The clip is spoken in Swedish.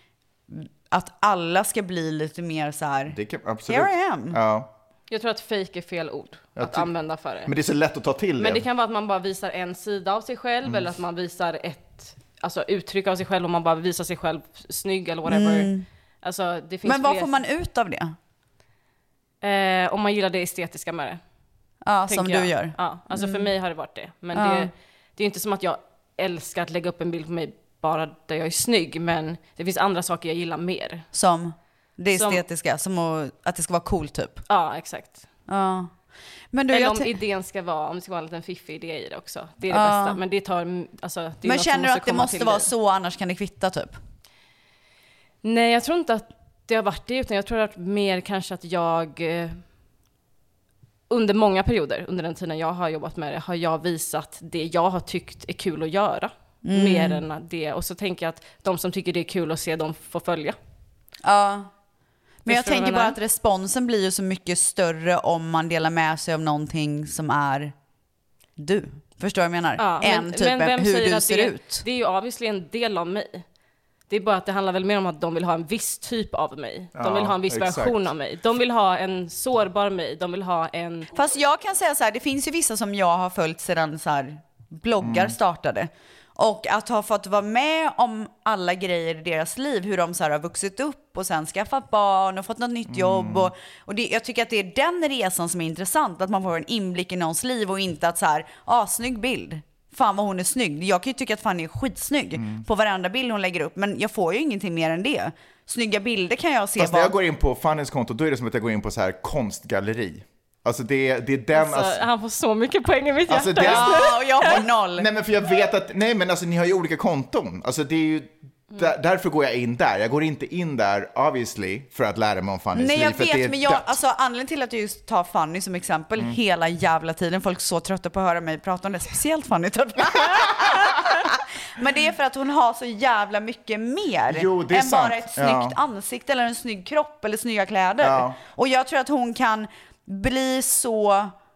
att alla ska bli lite mer så här. det kan, absolut. Here I am. Ja. Jag tror att fake är fel ord att tyck- använda för det. Men det Mm. är så lätt att ta till Men det kan vara att man bara visar en sida av sig själv eller att man visar ett alltså, uttryck av sig själv och man bara visar sig själv snygg eller whatever. Alltså, det finns Mm. Men vad fler- får man ut av det? Eh, om man gillar det estetiska med det. Ja, tänker som jag. du gör. Ja, alltså för Mm. mig har det varit det. Men Ja. det, det är ju inte som att jag älskar att lägga upp en bild på mig bara där jag är snygg, men det finns andra saker jag gillar mer. Som det Som- estetiska, som, att, att det ska vara coolt typ. Ja, exakt. Ja. Men du, Eller jag om tän- idén ska vara, om det ska vara en liten fiffig idé i det också. Det är det Ja. bästa, men det tar, mm, alltså, det är men något som känner du att det komma måste till vara dig. så, annars kan det kvitta typ? Nej, jag tror inte att det har varit det, utan jag tror att mer kanske att jag eh, under många perioder, under den tiden jag har jobbat med det, har jag visat det jag har tyckt är kul att göra. Mm. Mer än att det, och så tänker jag att de som tycker det är kul att se, de får följa. Ja. Förstår du Men jag vad tänker jag bara menar? att responsen blir ju så mycket större om man delar med sig av någonting som är du. Förstår du vad jag menar? Ja, Än men- typ men vem hur säger du att ser det, ut. Det är ju obviously en del av mig. Det är bara att det handlar väl mer om att de vill ha en viss typ av mig. De Ja, vill ha en viss exakt. version av mig. De vill ha en sårbar mig. De vill ha en... Fast jag kan säga så här, det finns ju vissa som jag har följt sedan så här, bloggar Mm. startade. Och att ha fått vara med om alla grejer i deras liv, hur de så här, har vuxit upp och sen skaffat barn och fått något nytt Mm. jobb. Och, och det, jag tycker att det är den resan som är intressant, att man får en inblick i någons liv och inte att så här, ah, snygg bild. Fan vad hon är snygg. Jag kan ju tycka att Fanny är skitsnygg Mm. på varenda bild hon lägger upp, men jag får ju ingenting mer än det. Snygga bilder kan jag se Fast när bara- jag går in på Fannys konto, då är det som att jag går in på så här konstgalleri. Alltså det, det är den... Alltså, han får så mycket poäng i mitt Alltså, hjärta det- just nu. Ja, och jag har noll. Nej men för jag vet att, nej men alltså ni har ju olika konton. Alltså det är ju, Mm. där, därför går jag in där. Jag går inte in där obviously för att lära mig om Fannys Nej liv. jag för att det är vet men jag, dött. alltså, anledningen till att jag just tar Fanny som exempel Mm. hela jävla tiden, folk är så trötta på att höra mig prata om det, speciellt Fanny typ. men det är för att hon har så jävla mycket mer Jo, det är än sant. bara ett snyggt Ja. ansikte eller en snygg kropp eller snygga kläder. Ja. Och jag tror att hon kan bli så,